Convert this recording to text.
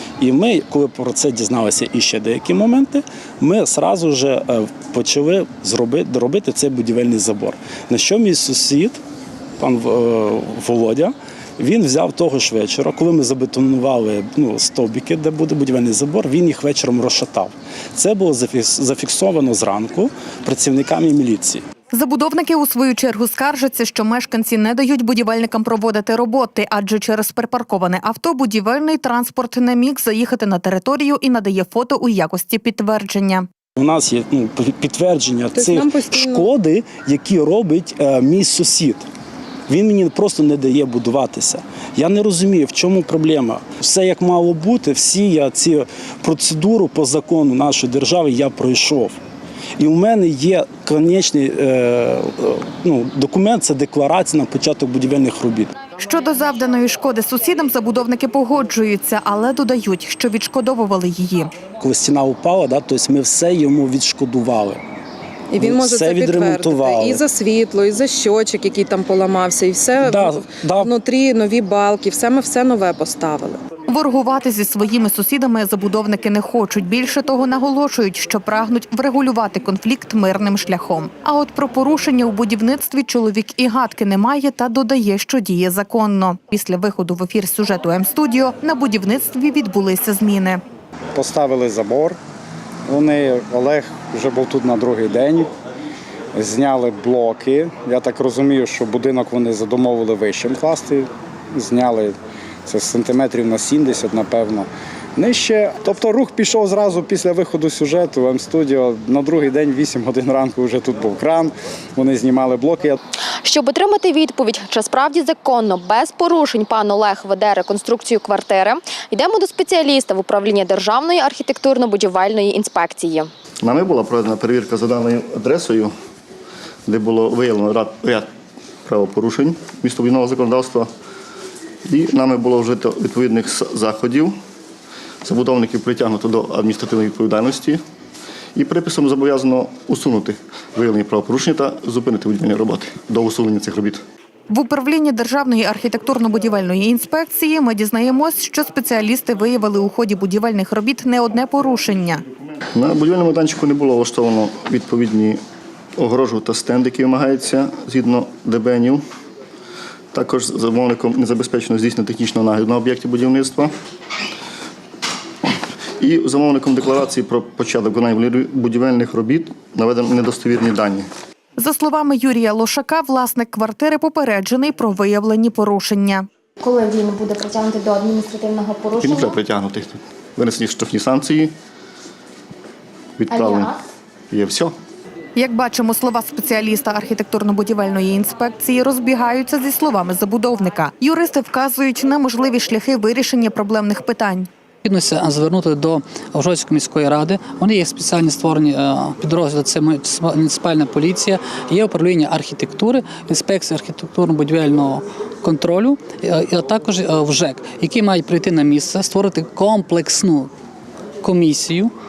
І ми, коли про це дізналися і ще деякі моменти, ми одразу ж е, почали зробити, робити цей будівельний забор. На що мій сусід, пан е, Володя, він взяв того ж вечора, коли ми забетонували ну, стовбики, де буде будівельний забор, він їх вечором розшатав. Це було зафіксовано зранку працівниками міліції. Забудовники у свою чергу скаржаться, що мешканці не дають будівельникам проводити роботи, адже через припарковане авто будівельний транспорт не міг заїхати на територію і надає фото у якості підтвердження. У нас є ну, підтвердження Тобто цих постійно- шкоди, які робить е, мій сусід. Він мені просто не дає будуватися. Я не розумію, в чому проблема. Все як мало бути, всі я ці процедуру по закону нашої держави я пройшов. І у мене є конечний е, ну, документ, це декларація на початок будівельних робіт. Щодо завданої шкоди сусідам, забудовники погоджуються, але додають, що відшкодовували її. Коли стіна упала, да, тобто ми все йому відшкодували. І він Ну, може все це підтвердити. І за світло, і за щочик, який там поламався, і все Да, в- да. внутрі нові балки, все ми все нове поставили. Воргувати зі своїми сусідами забудовники не хочуть. Більше того, наголошують, що прагнуть врегулювати конфлікт мирним шляхом. А от про порушення у будівництві чоловік і гадки не має та додає, що діє законно. Після виходу в ефір сюжету М-студіо на будівництві відбулися зміни. Поставили забор. Вони, Олег вже був тут на другий день. Зняли блоки. Я так розумію, що будинок вони задумовили вищим класти. Зняли це сантиметрів на 70, напевно. Нижче. Тобто рух пішов зразу після виходу сюжету в М-студіо. На другий день, 8 годин ранку, вже тут був кран. Вони знімали блоки. Щоб отримати відповідь, чи справді законно без порушень пан Олег веде реконструкцію квартири, йдемо до спеціаліста в управління Державної архітектурно-будівельної інспекції. Нами була проведена перевірка за даною адресою, де було виявлено ряд, ряд правопорушень містобудівного законодавства. І нами було вжито відповідних заходів. Забудовників притягнуто до адміністративної відповідальності. І приписом зобов'язано усунути виявлені правопорушення та зупинити будівельні роботи до усунення цих робіт. В управлінні Державної архітектурно-будівельної інспекції ми дізнаємось, що спеціалісти виявили у ході будівельних робіт не одне порушення. На будівельному майданчику не було влаштовано відповідні огорожу та стенд, які вимагаються згідно ДБНів. Також замовником не забезпечено здійснення технічного нагляду на об'єкті будівництва. І замовником декларації про початок виконання будівельних робіт наведено недостовірні дані. За словами Юрія Лошака, власник квартири попереджений про виявлені порушення. Коли він буде притягнутий до адміністративного порушення? Він вже притягнутий. Винесені штрафні санкції. Відправлені. Є все. Як бачимо, слова спеціаліста архітектурно-будівельної інспекції розбігаються зі словами забудовника. Юристи вказують на можливі шляхи вирішення проблемних питань. Необхідно звернути до Ужгородської міської ради. Вони є спеціальні створені е, підрозділи. Це муніципальна поліція, є управління архітектури, інспекція архітектурно-будівельного контролю, е, а також е, ВЖЕК, які мають прийти на місце, створити комплексну комісію.